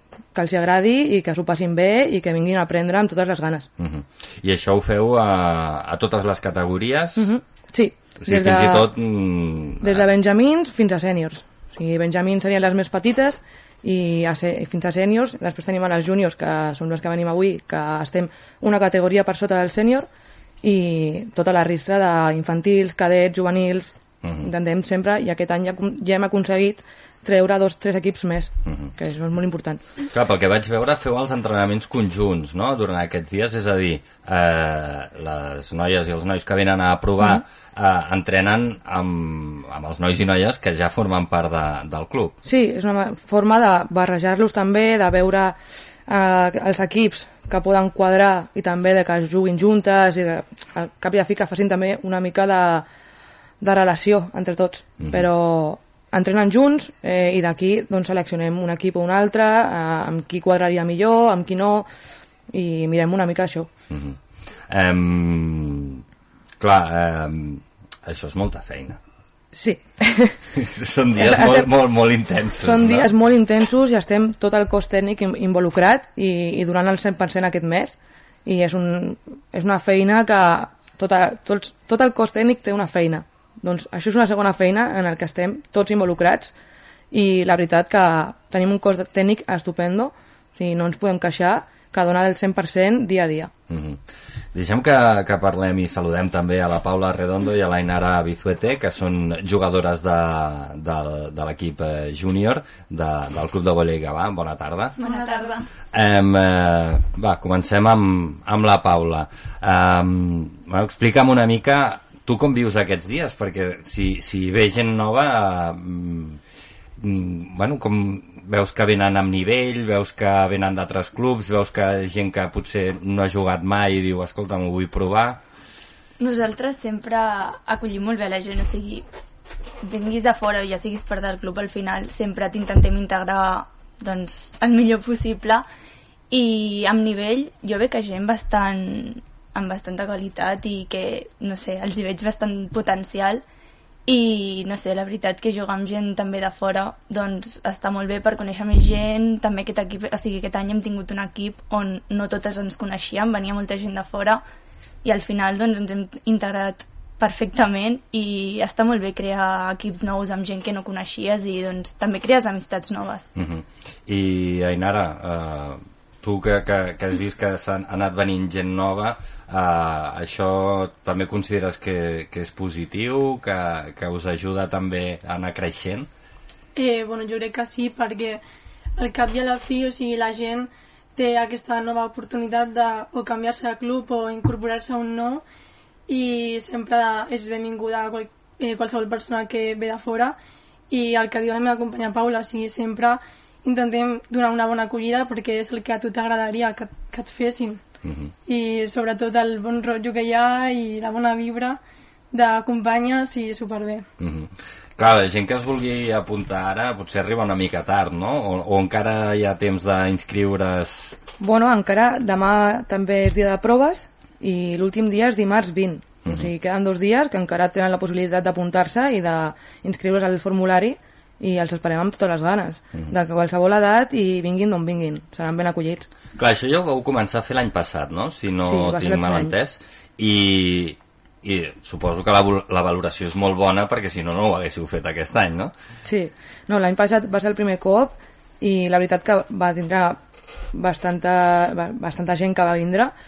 que els agradi i que s'ho passin bé i que vinguin a aprendre amb totes les ganes. Uh -huh. I això ho feu a, a totes les categories? Uh -huh. Sí. O sigui, des fins de, i tot... Mm, Des de benjamins fins a sèniors. Sigui, benjamins serien les més petites i a se, fins a sèniors. Després tenim a les júniors, que són les que venim avui, que estem una categoria per sota del sènior i tota la ristra d'infantils, cadets, juvenils, uh -huh. intentem sempre, i aquest any ja, ja hem aconseguit treure dos, tres equips més, uh -huh. que és molt important. Clar, pel que vaig veure, feu els entrenaments conjunts, no?, durant aquests dies, és a dir, eh, les noies i els nois que venen a provar uh -huh. eh, entrenen amb, amb els nois i noies que ja formen part de, del club. Sí, és una forma de barrejar-los també, de veure eh, els equips que poden quadrar i també de que juguin juntes i de, al cap i a fi que facin també una mica de, de relació entre tots, uh -huh. però entrenen junts eh, i d'aquí doncs, seleccionem un equip o un altre, eh, amb qui quadraria millor, amb qui no, i mirem una mica això. Uh -huh. um, clar, um, això és molta feina. Sí. Són dies molt, molt, molt intensos. Són no? dies molt intensos i estem tot el cos tècnic in- involucrat i, i durant el 100% aquest mes i és, un, és una feina que tot, el, tot, tot el cos tècnic té una feina doncs això és una segona feina en el que estem tots involucrats i la veritat que tenim un cos tècnic estupendo, o sigui, no ens podem queixar, que dona el 100% dia a dia. Mm -hmm. Deixem que, que parlem i saludem també a la Paula Redondo i a la Inara Bizuete, que són jugadores de, de, de l'equip eh, júnior de, del Club de Volei Gavà. Bona tarda. Bona tarda. Um, uh, va, comencem amb, amb la Paula. Um, bueno, explica'm una mica tu com vius aquests dies, perquè si, si ve gent nova... Uh, mm, bueno, com veus que venen amb nivell, veus que venen d'altres clubs, veus que gent que potser no ha jugat mai i diu, escolta, m'ho vull provar. Nosaltres sempre acollim molt bé la gent, o sigui, vinguis de fora o ja siguis part del club, al final sempre t'intentem integrar doncs, el millor possible i amb nivell jo veig que gent bastant amb bastanta qualitat i que, no sé, els hi veig bastant potencial. I no sé, la veritat que jugar amb gent també de fora doncs està molt bé per conèixer més gent. També aquest equip, o sigui, aquest any hem tingut un equip on no totes ens coneixíem venia molta gent de fora. I al final doncs ens hem integrat perfectament i està molt bé crear equips nous amb gent que no coneixies i doncs també crees amistats noves. Uh -huh. i Ainara uh, tu que, que, que has vist que s'ha anat venint gent nova Uh, això també consideres que, que és positiu, que, que us ajuda també a anar creixent? Eh, bueno, jo crec que sí, perquè al cap i a la fi, o sigui, la gent té aquesta nova oportunitat de o canviar-se de club o incorporar-se a un nou i sempre és benvinguda qual, eh, qualsevol persona que ve de fora i el que diu la meva companya Paula, o sigui, sempre intentem donar una bona acollida perquè és el que a tu t'agradaria que, que et fessin uh -huh. i sobretot el bon rotllo que hi ha i la bona vibra de companyes i superbé. Uh -huh. Clar, la gent que es vulgui apuntar ara potser arriba una mica tard, no? O, o encara hi ha temps d'inscriure's? Bueno, encara demà també és dia de proves i l'últim dia és dimarts 20. Uh -huh. O sigui, queden dos dies que encara tenen la possibilitat d'apuntar-se i d'inscriure's al formulari i els esperem amb totes les ganes, uh -huh. de qualsevol edat i vinguin d'on vinguin, seran ben acollits. Clar, això ja ho vau començar a fer l'any passat, no? Si no sí, tinc mal entès. I, i suposo que la, la valoració és molt bona perquè si no, no ho haguéssiu fet aquest any, no? Sí, no, l'any passat va ser el primer cop i la veritat que va tindre bastanta, bastanta gent que va vindre